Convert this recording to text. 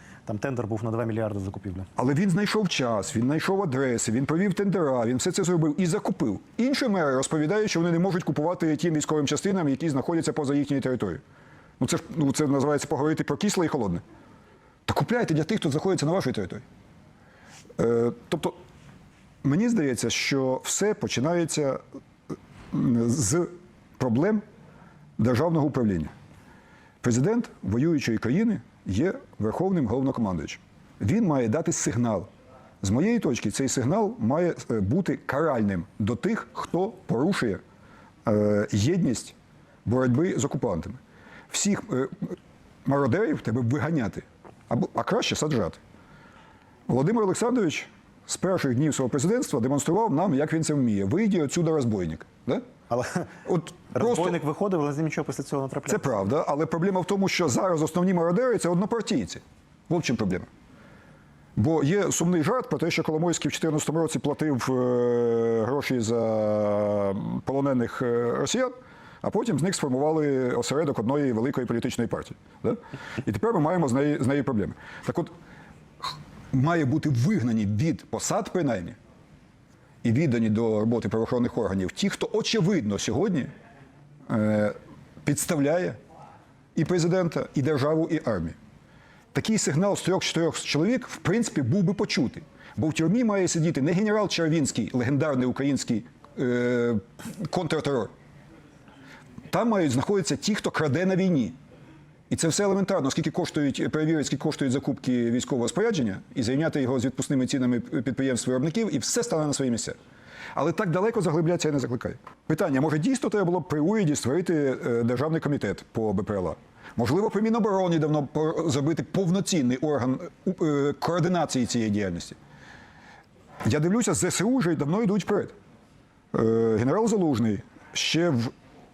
Там тендер був на 2 мільярди закупівлі. Але він знайшов час, він знайшов адреси, він провів тендера, він все це зробив і закупив. Інші мери розповідають, що вони не можуть купувати тим військовим частинам, які знаходяться поза їхньою територією. Ну це ж ну, це називається поговорити про кисле і холодне. Та купляйте для тих, хто знаходиться на вашій території. Е, тобто, мені здається, що все починається е, з проблем державного управління. Президент воюючої країни є верховним головнокомандуючим. Він має дати сигнал. З моєї точки, цей сигнал має е, бути каральним до тих, хто порушує е, єдність боротьби з окупантами. Всіх е, мародерів треба виганяти, а краще саджати. Володимир Олександрович з перших днів свого президентства демонстрував нам, як він це вміє. Вийді отсюда розбойник. Да? Але От просто виходив, але з ним нічого після цього не це правда, але проблема в тому, що зараз основні мародери це однопартійці. От в чим проблема. Бо є сумний жарт про те, що Коломойський в 2014 році платив е, гроші за полонених е, росіян, а потім з них сформували осередок одної великої політичної партії. Да? І тепер ми маємо з неї, з нею проблеми. Так от, має бути вигнані від посад, принаймні, і віддані до роботи правоохоронних органів ті, хто очевидно сьогодні е, підставляє і президента, і державу, і армію. Такий сигнал з трьох-чотирьох чоловік, в принципі, був би почутий. Бо в тюрмі має сидіти не генерал Червінський, легендарний український е, контртерор. Там мають знаходитися ті, хто краде на війні. І це все елементарно, скільки коштують, перевірити, скільки коштують закупки військового спорядження, і зрівняти його з відпускними цінами підприємств виробників, і все стане на свої місця. Але так далеко заглиблятися я не закликаю. Питання: може дійсно треба було б при уряді створити е, державний комітет по БПЛА? Можливо, при Мінобороні давно зробити повноцінний орган е, координації цієї діяльності. Я дивлюся, ЗСУ вже давно йдуть вперед. Е, Генерал Залужний ще в